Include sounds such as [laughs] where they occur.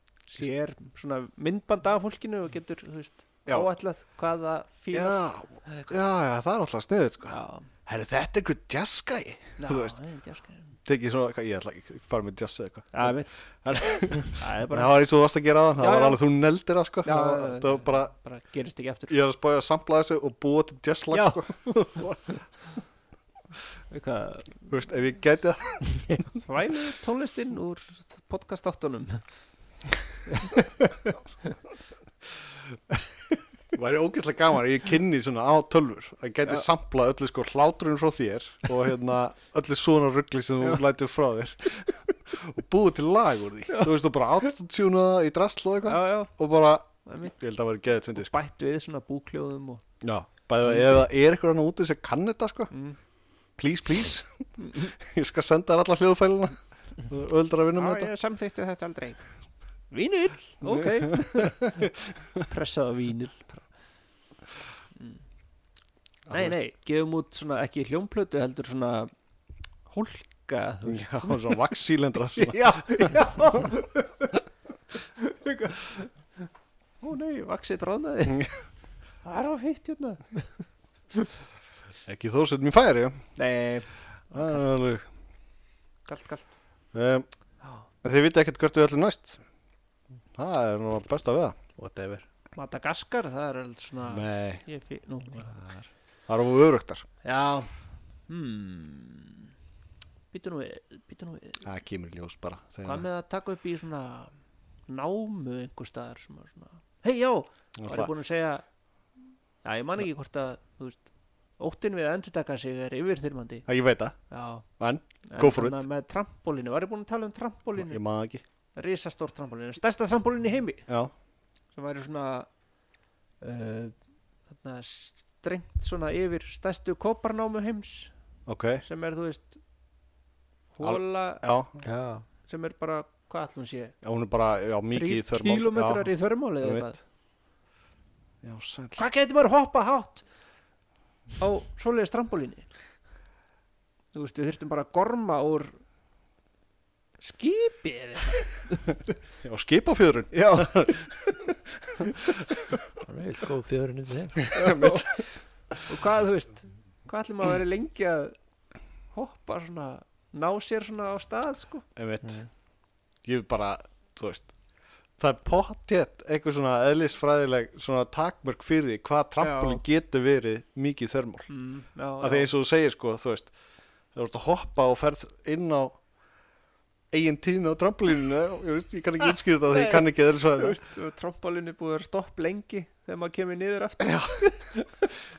sér svona myndband af fólkinu og getur þú veist Já. áallað hvaða fíl Já, já, já, það er alltaf sniðið sko. já, Herri, þetta er einhver jazzgæi já, Þú veist. það er djaskar. Tekið svona, hvað, ég ætla ekki að fara með jazz eða eitthvað Já, einmitt. það er Það bara, var eins og þú varst að gera það, Já, það var já. alveg þú neldir það sko Já, Það var- já, já. Það var bara, bara gerist ekki aftur ég er að spája að sampla þessu og búa til jazzlag Já. sko eitthvað Þú veist, ef ég gæti það [laughs] þvælu tónlistin úr podcastáttunum væri ógeðslega gaman ef ég kynni svona á tölfur að gæti Já. samplað öllu sko hláturinn frá þér og hérna öllu svona ruggli sem þú lætur frá þér [laughs] og búið til lag úr því Þú veist, þú bara autotuna það í drasl og já, eitthvað já, og bara, einmitt. ég held að það væri geðið tvindis bætt við svona búkljóðum og Já, bæði ef það er eitthvað hann úti sem kann þetta sko Mm. Please, please [laughs] Ég skal senda þér alla hljóðfæluna Öldra að vinna með Já, þetta ég samþýtti þetta aldrei Vínill, ok [laughs] Pressað á vínill Nei, nei, gefum út svona ekki hljómplötu heldur svona hólka þú veist. Já, svona vaksílendra svona. Já, já Ó nei, vaxið bráðnaði [laughs] Það er á heitt hérna Ekki þó sem mér færi já. Nei, Það er alveg. kalt, kalt um, Þið viti ekkert hvert við ætlum næst Það er nú best að veða Whatever Madagaskar, það er alveg svona Nei Ég fyrir, nú Það eru öfrugtar Já hmm. Býtu nú við, býtu nú við Það kemur í ljós bara Hvað með að taka upp í svona námu einhver staðar sem er svona Hei já, var ég búin að segja Já, ég man ekki hvort að þú veist, Óttin við að endurtaka sig er yfirþyrmandi Það ég veit það, Já en En Go for þarna Með trampólínu, var ég búin að tala um trampólínu ég maður ekki Rísastór trampólínu, stærsta trampólínu í heimi Já, Sem væri svona uh, Þarna strengt svona yfir stærstu kóparnámu heims ok Sem er, þú veist Al- Hóla Já, já, sem er bara, hvað ætlum sé já, hún er bara, já, mikið í Þrýr þörmál kílómetrar já, í þörmáli ég eða veit. eitthvað Já, sæll Hvað getur maður hoppa hátt á svoleiðis trampolíni? Þú veist, við þurftum bara að gorma úr skipi eða eitthvað. Já, skipafjörun Já, það er heilt góð fjörun yfir þeim og hvað, þú veist, hvað ætlum maður að vera lengi að hoppa svona, ná sér svona á stað, sko? Einmitt Ég bara, þú veist Það er pottjett einhver svona eðlisfræðileg svona takmörk fyrir því hvað trampolín getur verið mikið í þörmál Mm, já, að því eins og þú segir sko þú veist, þú ert að hoppa og ferð inn á eigin tíðinu á trampolíninu [laughs] og ég, veist, ég kann ekki útskýra þetta því ég kann ekki Þú eðlisfræðina veist, trampolínu búið að vera stopp lengi þegar maður kemur niður aftur.